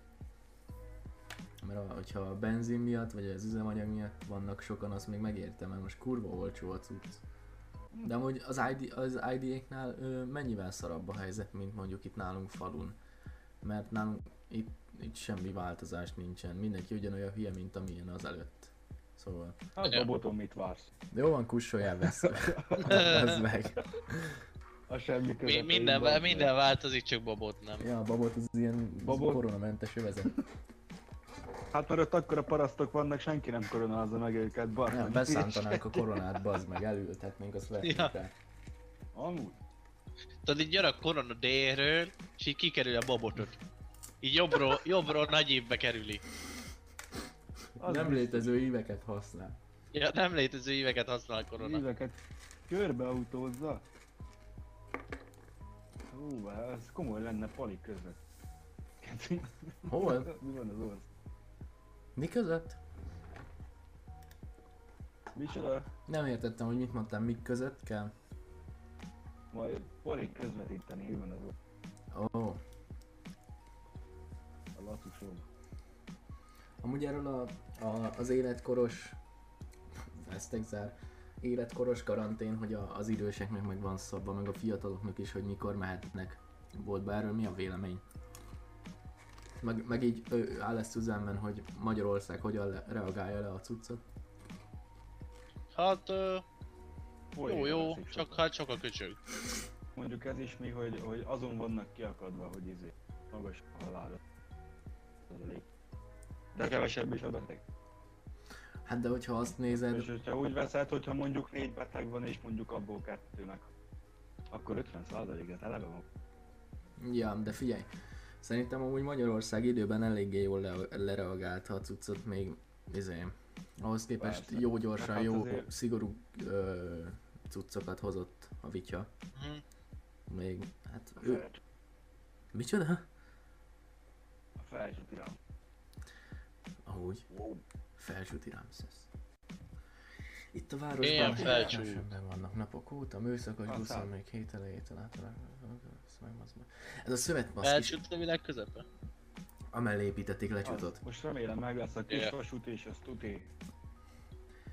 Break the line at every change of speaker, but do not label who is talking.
Mert a, hogyha a benzin miatt, vagy az üzemanyag miatt vannak sokan, azt még megértem, mert most kurva olcsó a cucc. De amúgy az, ID, az ID-éknál ö, mennyivel szarabb a helyzet, mint mondjuk itt nálunk falun? Mert nálunk itt, itt semmi változás nincsen, mindenki ugyanolyan hülye, mint amilyen az előtt. Szóval,
Hát a boton mit vársz?
de jó van, kussoljál vesz. Ez meg.
A semmi
Mi,
közepén
minden,
van,
minden változik, csak babot nem.
Ja, a babot az ilyen
Babot?
koronamentes övezet.
Hát mert ott akkora parasztok vannak, senki nem koronázza meg őket, bar.
Ja, beszántanánk a koronát, bazd meg, elültetnénk, azt vetnénk
Ja.
rá.
Amúgy.
Tudod, így jön a korona délről, és így kikerül a babotot. Így jobbról, jobbról nagy évbe kerüli.
Az
Nem létező éveket használ.
Ja, nem létező éveket használ a korona.
Éveket körbeautózza. Hú, ez komoly lenne palik között.
Hol?
Mi van az orsz?
Mi között?
Micsoda?
Nem értettem, hogy mit mondtam, mik között kell.
Majd palik közvetíteni, mi van az orsz?
Ó, oh.
A lacusom.
amúgy erről a, a, az életkoros, vesztegzár, életkoros karantén, hogy a, az időseknek meg van szabva, meg a fiataloknak is, hogy mikor mehetnek boltba. Erről mi a vélemény? Meg, meg így ő, áll ezt üzemben, hogy Magyarország hogyan le, reagálja le a cuccot.
Hát, ö,
Poénra
jó, jó, csak
sokan.
hát sok a köcsög.
Mondjuk ez is mi, hogy, hogy azon vannak kiakadva, hogy izé, magas a halála. De kevesebb is a beteg.
Hát de hogyha azt nézed,
És hogyha úgy veszed, hogyha mondjuk négy beteg van, és mondjuk abból kettőnek, akkor 50 százaléket eleve van.
Ja, de figyelj, szerintem amúgy Magyarország időben eléggé jól le, lereagálta a cuccot még, izé, ahhoz képest
Persze.
jó gyorsan,
Hát
jó
azért-
szigorú ö, cuccokat hozott a vitya.
Hm.
Még, hát
A,
ő, micsoda?
a felső.
Ahogy, felsőti Ramszesz. Itt a
Ilyen
városban
felcsú.
kevesebben vannak napok óta, műszakos
Aztán.
buszon még hét elejétől általában. Ez a szövetmaszk is,
Elcsült a világ közepe?
amellé építették
Az,
lecsutott.
most remélem meg lesz a kis
Ja.
vasút és az tuti.